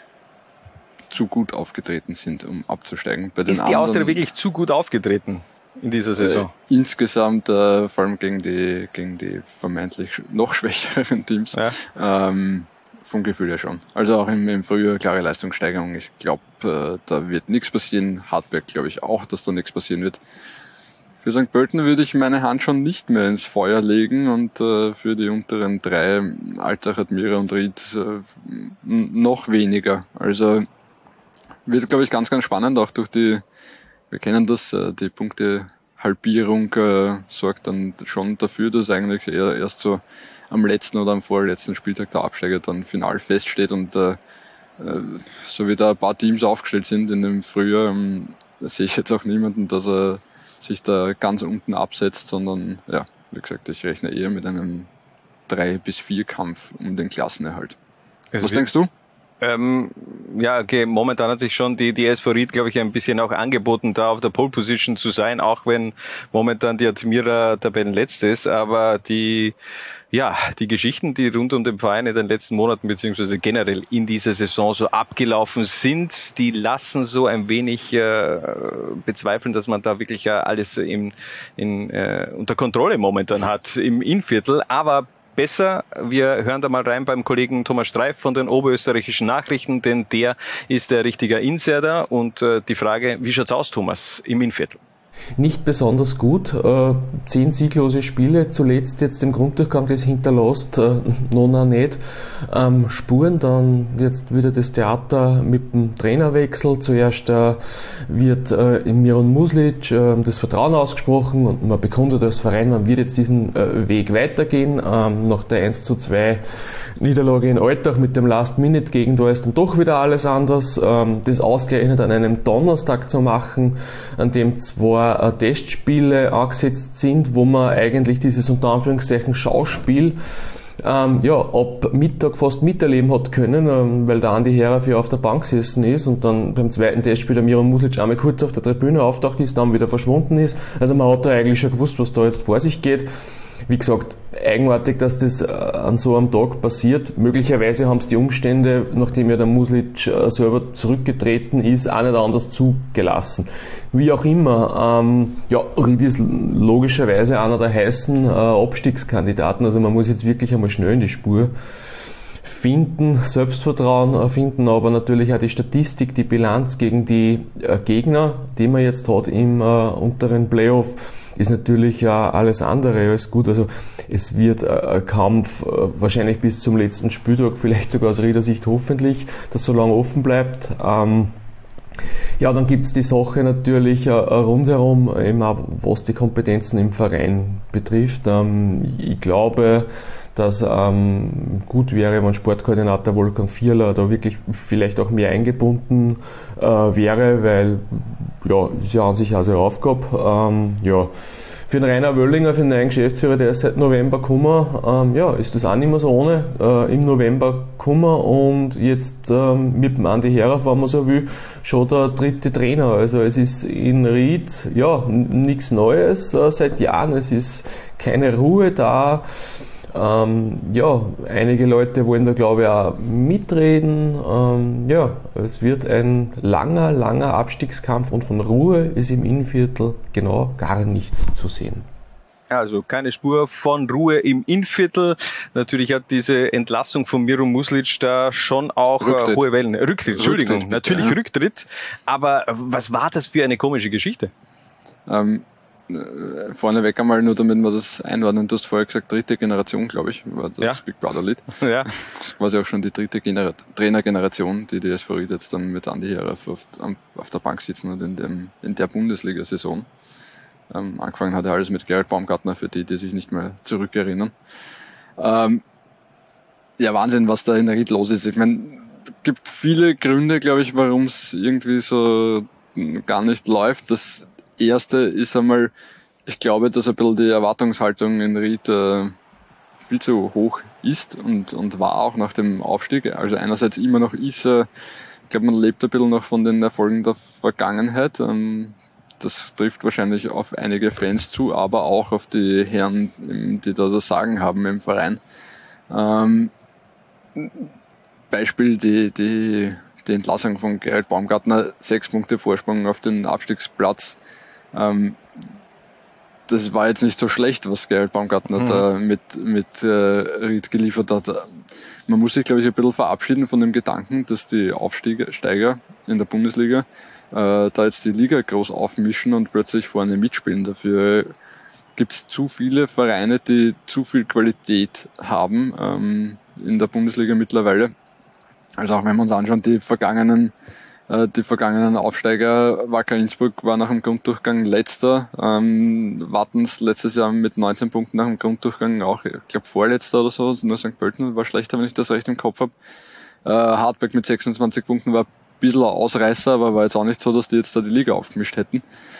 zu gut aufgetreten sind, um abzusteigen. Bei den Ist die anderen, Austria wirklich zu gut aufgetreten in dieser Saison? Äh, insgesamt, äh, vor allem gegen die, gegen die vermeintlich noch schwächeren Teams. Ja. Ähm, vom Gefühl her schon. Also auch im, im Frühjahr klare Leistungssteigerung. Ich glaube, äh, da wird nichts passieren. Hartberg glaube ich auch, dass da nichts passieren wird. Für St. Pölten würde ich meine Hand schon nicht mehr ins Feuer legen und äh, für die unteren drei, Altach, Admira und Ried, äh, noch weniger. Also wird, glaube ich, ganz, ganz spannend, auch durch die, wir kennen das, äh, die Punktehalbierung äh, sorgt dann schon dafür, dass eigentlich eher erst so am letzten oder am vorletzten Spieltag der Absteiger dann final feststeht und äh, äh, so wie da ein paar Teams aufgestellt sind in dem Frühjahr, ähm, sehe ich jetzt auch niemanden, dass er sich da ganz unten absetzt, sondern ja, wie gesagt, ich rechne eher mit einem 3 bis 4 Kampf um den Klassenerhalt. Also Was denkst du? Ähm, ja, okay, momentan hat sich schon die, die SV Ried, glaube ich, ein bisschen auch angeboten, da auf der Pole Position zu sein, auch wenn momentan die Admira Tabellenletzte ist, aber die, ja, die Geschichten, die rund um den Verein in den letzten Monaten beziehungsweise generell in dieser Saison so abgelaufen sind, die lassen so ein wenig äh, bezweifeln, dass man da wirklich ja alles in, in, äh, unter Kontrolle momentan hat im Innviertel. Aber besser. Wir hören da mal rein beim Kollegen Thomas Streif von den Oberösterreichischen Nachrichten, denn der ist der richtige Insider. Und äh, die Frage, wie schaut's aus, Thomas, im Innviertel? Nicht besonders gut. Äh, zehn sieglose Spiele, zuletzt jetzt im Grunddurchgang das hinterlässt, äh, Nona nicht. Ähm, Spuren, dann jetzt wieder das Theater mit dem Trainerwechsel. Zuerst äh, wird äh, im Miron Muslic das Vertrauen ausgesprochen und man bekundet als Verein, man wird jetzt diesen Weg weitergehen. Ähm, nach der 1 zu 2 Niederlage in Alltag mit dem Last-Minute-Gegentor ist dann doch wieder alles anders. Ähm, das ausgerechnet an einem Donnerstag zu machen, an dem zwei äh, Testspiele angesetzt sind, wo man eigentlich dieses unter Anführungszeichen Schauspiel ähm, ja, ab Mittag fast miterleben hat können, ähm, weil der Andi Herauf ja auf der Bank gesessen ist und dann beim zweiten Testspiel der Miro Muslic einmal kurz auf der Tribüne auftaucht ist, dann wieder verschwunden ist. Also man hat da eigentlich schon gewusst, was da jetzt vor sich geht wie gesagt, eigenartig, dass das äh, an so einem Tag passiert. Möglicherweise haben es die Umstände, nachdem ja der Muslic äh, selber zurückgetreten ist, auch nicht anders zugelassen. Wie auch immer, ähm, ja, Ried ist logischerweise einer der heißen äh, Abstiegskandidaten, also man muss jetzt wirklich einmal schnell in die Spur finden, Selbstvertrauen finden, aber natürlich auch die Statistik, die Bilanz gegen die äh, Gegner, die man jetzt hat im äh, unteren Playoff ist natürlich ja alles andere als gut. Also es wird äh, ein Kampf äh, wahrscheinlich bis zum letzten Spieltag, vielleicht sogar aus Riedersicht hoffentlich, dass so lange offen bleibt. Ähm, ja, dann gibt's die Sache natürlich äh, rundherum, eben auch was die Kompetenzen im Verein betrifft. Ähm, ich glaube, dass ähm, gut wäre, wenn Sportkoordinator Wolfgang Vierler da wirklich vielleicht auch mehr eingebunden äh, wäre, weil ja, ist ja an sich auch seine Aufgabe. Ähm, ja. Für den Rainer Wöllinger, für den neuen Geschäftsführer, der ist seit November gekommen, ähm, ja, ist das auch nicht mehr so ohne. Äh, Im November gekommen und jetzt ähm, mit dem Andi Herauf, wenn man so will, schon der dritte Trainer. Also es ist in Ried, ja, nichts Neues äh, seit Jahren. Es ist keine Ruhe da. Ähm, ja, einige Leute wollen da glaube ich auch mitreden. Ähm, ja, es wird ein langer, langer Abstiegskampf und von Ruhe ist im Innenviertel genau gar nichts zu sehen. Also keine Spur von Ruhe im Innviertel. Natürlich hat diese Entlassung von Miro Muslic da schon auch äh, Rücktritt. hohe Wellen. Rücktritt, Entschuldigung, Rücktritt, natürlich ja. Rücktritt. Aber was war das für eine komische Geschichte? Ähm, äh, vorneweg einmal, nur damit wir das einordnen, du hast vorher gesagt, dritte Generation, glaube ich, war das ja. Big Brother Lied. Ja. Das ist quasi auch schon die dritte Gener Trainergeneration, die die SV Ried jetzt dann mit Andi Herauf auf, auf der Bank sitzen und in, dem, in der Bundesliga-Saison. Ähm, angefangen hat er alles mit Gerald Baumgartner, für die, die sich nicht mehr zurückerinnern. Ähm, ja, Wahnsinn, was da in der Ried los ist. Ich meine, gibt viele Gründe, glaube ich, warum es irgendwie so gar nicht läuft. Das erste ist einmal, ich glaube, dass ein bisschen die Erwartungshaltung in Ried äh, viel zu hoch ist und, und war auch nach dem Aufstieg. Also einerseits immer noch ist, äh, ich glaube, man lebt ein bisschen noch von den Erfolgen der Vergangenheit. Ähm, das trifft wahrscheinlich auf einige Fans zu, aber auch auf die Herren, die da das Sagen haben im Verein. Ähm, Beispiel die, die, die Entlassung von Gerald Baumgartner, sechs Punkte Vorsprung auf den Abstiegsplatz ähm, das war jetzt nicht so schlecht, was Gerald Baumgartner mhm. da mit, mit äh, Ried geliefert hat. Man muss sich, glaube ich, ein bisschen verabschieden von dem Gedanken, dass die Aufsteiger in der Bundesliga äh, da jetzt die Liga groß aufmischen und plötzlich vorne mitspielen. Dafür gibt es zu viele Vereine, die zu viel Qualität haben ähm, in der Bundesliga mittlerweile. Also auch wenn wir uns anschauen, die vergangenen die vergangenen Aufsteiger, Wacker Innsbruck war nach dem Grunddurchgang letzter, ähm, Wattens letztes Jahr mit 19 Punkten nach dem Grunddurchgang auch, ich glaube vorletzter oder so, nur St. Pölten war schlechter, wenn ich das recht im Kopf habe. Äh, Hartberg mit 26 Punkten war ein bisschen ein Ausreißer, aber war jetzt auch nicht so, dass die jetzt da die Liga aufgemischt hätten.